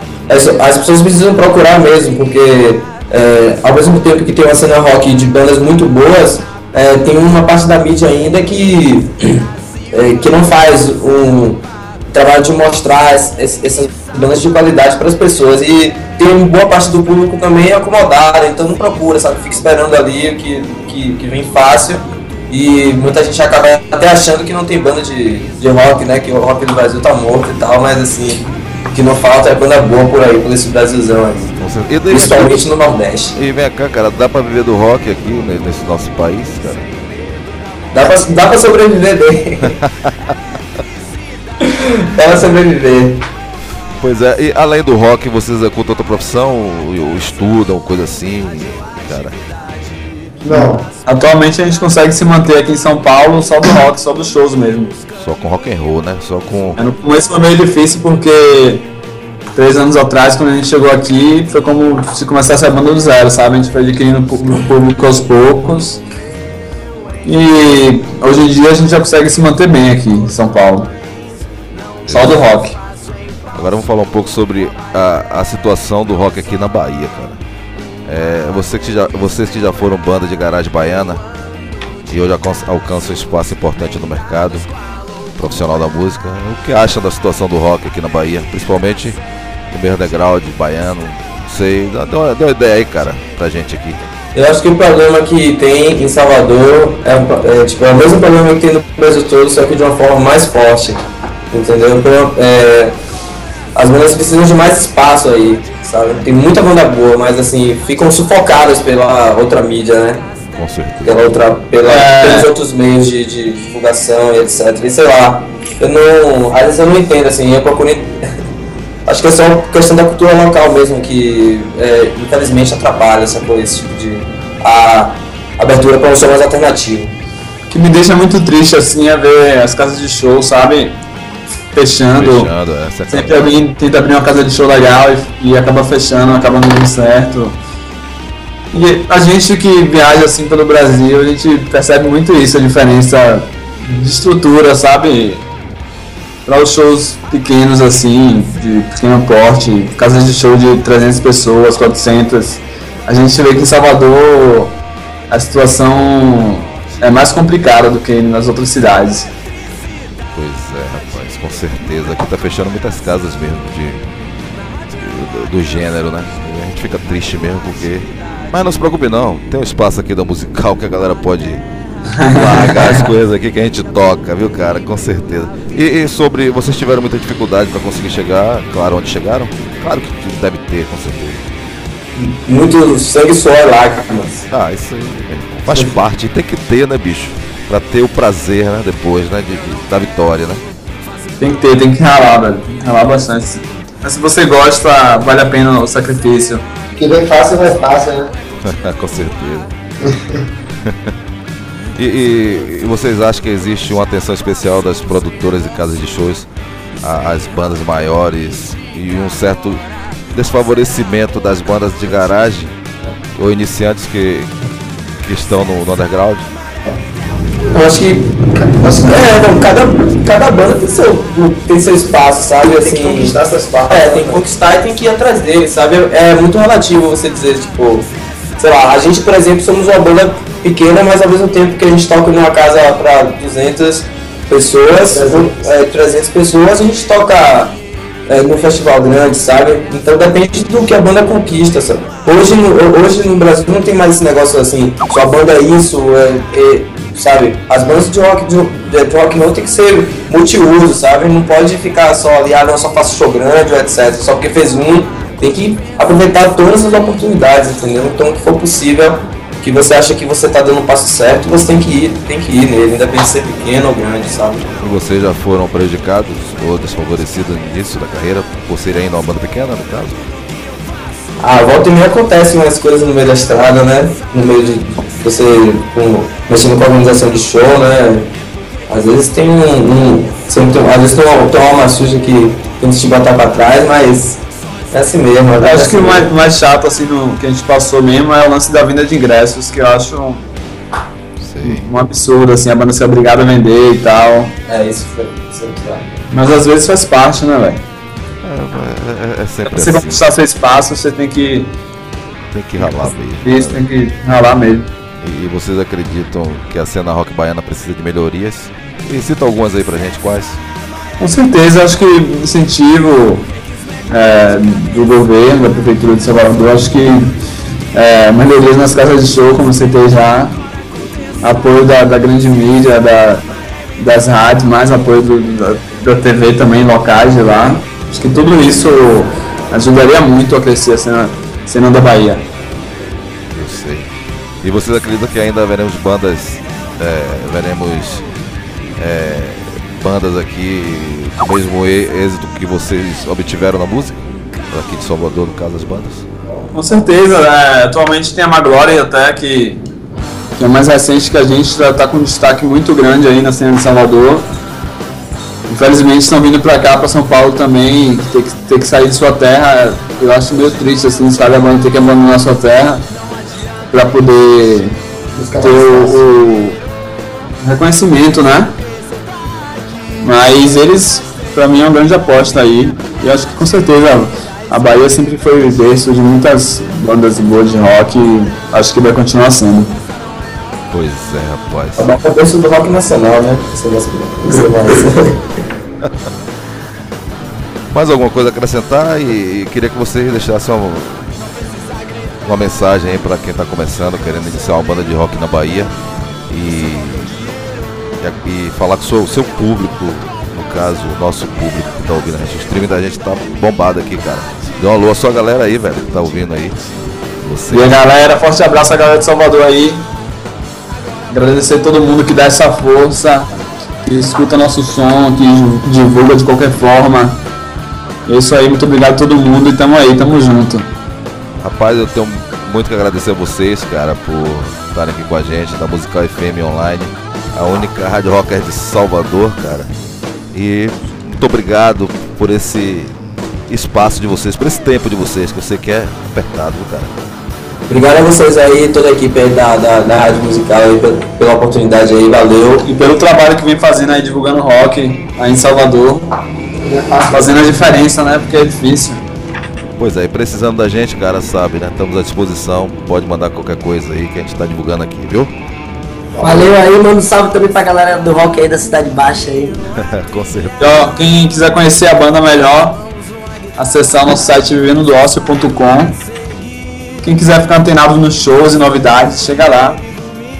As, as pessoas precisam procurar mesmo, porque é, ao mesmo tempo que tem uma cena rock de bandas muito boas, é, tem uma parte da mídia ainda que, é, que não faz um trabalho de mostrar es- es- essas bandas de qualidade para as pessoas. E tem uma boa parte do público também acomodada, então não procura, sabe? Fica esperando ali que, que, que vem fácil. E muita gente acaba até achando que não tem banda de, de rock, né? Que o rock do Brasil tá morto e tal, mas assim, o que não falta é banda boa por aí, por esse Brasilzão aí. E, daí, Principalmente no Nordeste. e vem cá, cara, dá pra viver do rock aqui né, nesse nosso país, cara? Dá pra, dá pra sobreviver bem. dá pra sobreviver. Pois é, e além do rock, vocês executam outra profissão, ou, estudam, coisa assim, cara? Não. Atualmente a gente consegue se manter aqui em São Paulo só do rock, só dos shows mesmo. Só com rock and roll, né? Só com. É, No começo foi meio difícil porque três anos atrás, quando a gente chegou aqui, foi como se começasse a banda do zero, sabe? A gente foi adquirindo pu- público aos poucos. E hoje em dia a gente já consegue se manter bem aqui em São Paulo. Só do rock. Agora vamos falar um pouco sobre a, a situação do rock aqui na Bahia, cara. É, você que já, vocês que já foram banda de garagem baiana e hoje alcan- alcançam um espaço importante no mercado profissional da música, o que acham da situação do rock aqui na Bahia? Principalmente no meio underground, baiano, não sei, dá, dá uma, dá uma ideia aí, cara, pra gente aqui. Eu acho que o problema que tem em Salvador é, é, tipo, é o mesmo problema que tem no Brasil todo, só que de uma forma mais forte. Entendeu? Então, é, as bandas precisam de mais espaço aí, sabe? Tem muita banda boa, mas assim, ficam sufocadas pela outra mídia, né? Com certeza. Pela outra, pela, É. pelos outros meios de, de divulgação e etc. E sei lá, eu não. Às vezes eu não entendo, assim, eu procuro. Acho que é só questão da cultura local mesmo que é, infelizmente atrapalha essa coisa, esse tipo de. a abertura para um som mais alternativo. O que me deixa muito triste assim é ver as casas de show, sabe? Fechando. Fechando, é, Sempre alguém tenta abrir uma casa de show legal e, e acaba fechando, acaba não dando certo. E a gente que viaja assim pelo Brasil, a gente percebe muito isso, a diferença de estrutura, sabe? Para os shows pequenos assim, de pequeno porte, casas de show de 300 pessoas, 400, a gente vê que em Salvador a situação é mais complicada do que nas outras cidades. Certeza. Aqui tá fechando muitas casas mesmo de, de- do, gênero, né? A gente fica triste mesmo porque. Mas não se preocupe não, tem um espaço aqui da musical que a galera pode largar as coisas aqui que a gente toca, viu cara? Com certeza. E, e sobre. Vocês tiveram muita dificuldade para conseguir chegar, claro, onde chegaram? Claro que deve ter, com certeza. muito sangue, suor e lágrimas. Ah, isso aí faz parte, tem que ter, né, bicho? Pra ter o prazer, né, depois, né, de, de- da vitória, né? Tem que ter, tem que ralar, velho. Ralar bastante. Mas se você gosta, vale a pena o sacrifício. Que vem fácil, vai fácil, né? Com certeza. e, e- e vocês acham que existe uma atenção especial das produtoras e casas de shows às bandas maiores e um certo desfavorecimento das bandas de garagem ou iniciantes que, que estão no, no underground? Eu acho que. É, não, cada, cada banda tem seu, tem seu espaço, sabe? Assim, Tem que conquistar seu espaço. É, tem que conquistar e tem que ir atrás dele, sabe? É muito relativo você dizer, tipo, sei lá, a gente, por exemplo, somos uma banda pequena, mas ao mesmo tempo que a gente toca numa casa para 200 pessoas, é, 300 pessoas, a gente toca é, num festival grande, sabe? Então depende do que a banda conquista, sabe? Hoje no, hoje no Brasil não tem mais esse negócio assim, sua banda é isso, é, é, sabe? As bandas de rock, de, rock não tem que ser multiuso, sabe? Não pode ficar só ali, ah não, só faço show grande, ou etc. Só porque fez um, tem que aproveitar todas as oportunidades, entendeu? Então o que for possível, que você acha que você tá dando o passo certo, você tem que ir, tem que ir nele, independente de ser pequeno ou grande, sabe? Vocês já foram prejudicados ou desfavorecidos no início da carreira por serem ainda uma banda pequena, no caso? Ah, volta e meia acontecem umas coisas no meio da estrada, né? No meio de você com, mexendo com a organização de show, né? Às vezes tem um. um sempre às vezes tem uma, tem uma alma suja que tem que te botar pra trás, mas é assim mesmo. é Eu acho assim que o mais, mais chato, assim, no, que a gente passou mesmo é o lance da venda de ingressos, que eu acho um, um absurdo, assim, a banda ser obrigada a vender e tal. É, isso foi. Isso foi Mas às vezes faz parte, né, velho? É, é- é sempre Pra você assim. conquistar seu espaço, você tem que. Tem que ralar mesmo. Isso, tem que ralar mesmo. E vocês acreditam que a cena rock baiana precisa de melhorias? E cita algumas aí pra gente, quais? Com certeza, acho que incentivo é, do governo, da prefeitura de Salvador, acho que é, melhorias nas casas de show, como citei já, apoio da, da grande mídia, da, das rádios, mais apoio do- da, da TV também, locais de lá. Acho que tudo isso ajudaria muito a crescer a cena, cena da Bahia. Eu sei. E vocês acreditam que ainda veremos bandas, é, veremos é, bandas aqui com o mesmo êxito que vocês obtiveram na música? Aqui de Salvador, no caso, as bandas? Com certeza, né? atualmente tem a Maglória até que, que é mais recente que a gente já está com um destaque muito grande aí na cena de Salvador. Infelizmente estão vindo para cá, para São Paulo também, ter que, ter que sair de sua terra. Eu acho meio triste assim, sabe, a banda ter que abandonar sua terra para poder ter o, o reconhecimento, né? Mas eles, para mim, é uma grande aposta aí. E acho que com certeza a Bahia sempre foi o berço de muitas bandas boas de rock e acho que vai continuar sendo. Pois é, rapaz. É uma cabeça do rock nacional, né? Mais alguma coisa a acrescentar? E, e queria que vocês deixassem uma, uma mensagem aí pra quem tá começando, querendo iniciar uma banda de rock na Bahia. E, e, e falar com o seu, seu público, no caso, o nosso público que tá ouvindo a gente. O streaming da gente tá bombado aqui, cara. Dê um alô à sua galera aí, velho, que tá ouvindo aí. Você. E a galera, forte abraço à galera de Salvador aí. Agradecer a todo mundo que dá essa força, que escuta nosso som, que divulga de qualquer forma. É isso aí, muito obrigado a todo mundo e tamo aí, tamo junto. Rapaz, eu tenho muito que agradecer a vocês, cara, por estarem aqui com a gente da Musical FM Online, a única rádio rocker de Salvador, cara. E muito obrigado por esse espaço de vocês, por esse tempo de vocês, que eu sei que é apertado, cara. Obrigado a vocês aí, toda a equipe aí da, da, da Rádio Musical aí, pela, pela oportunidade aí, valeu. E pelo trabalho que vem fazendo aí, divulgando rock aí em Salvador. Fazendo a diferença, né? Porque é difícil. Pois é, e precisando da gente, cara, sabe, né? Estamos à disposição, pode mandar qualquer coisa aí que a gente tá divulgando aqui, viu? Valeu aí, manda um salve também pra galera do rock aí da Cidade Baixa aí. com certeza. E, ó, quem quiser conhecer a banda melhor, acessar o nosso site vivendodocio.com. Quem quiser ficar antenado nos shows e novidades, chega lá.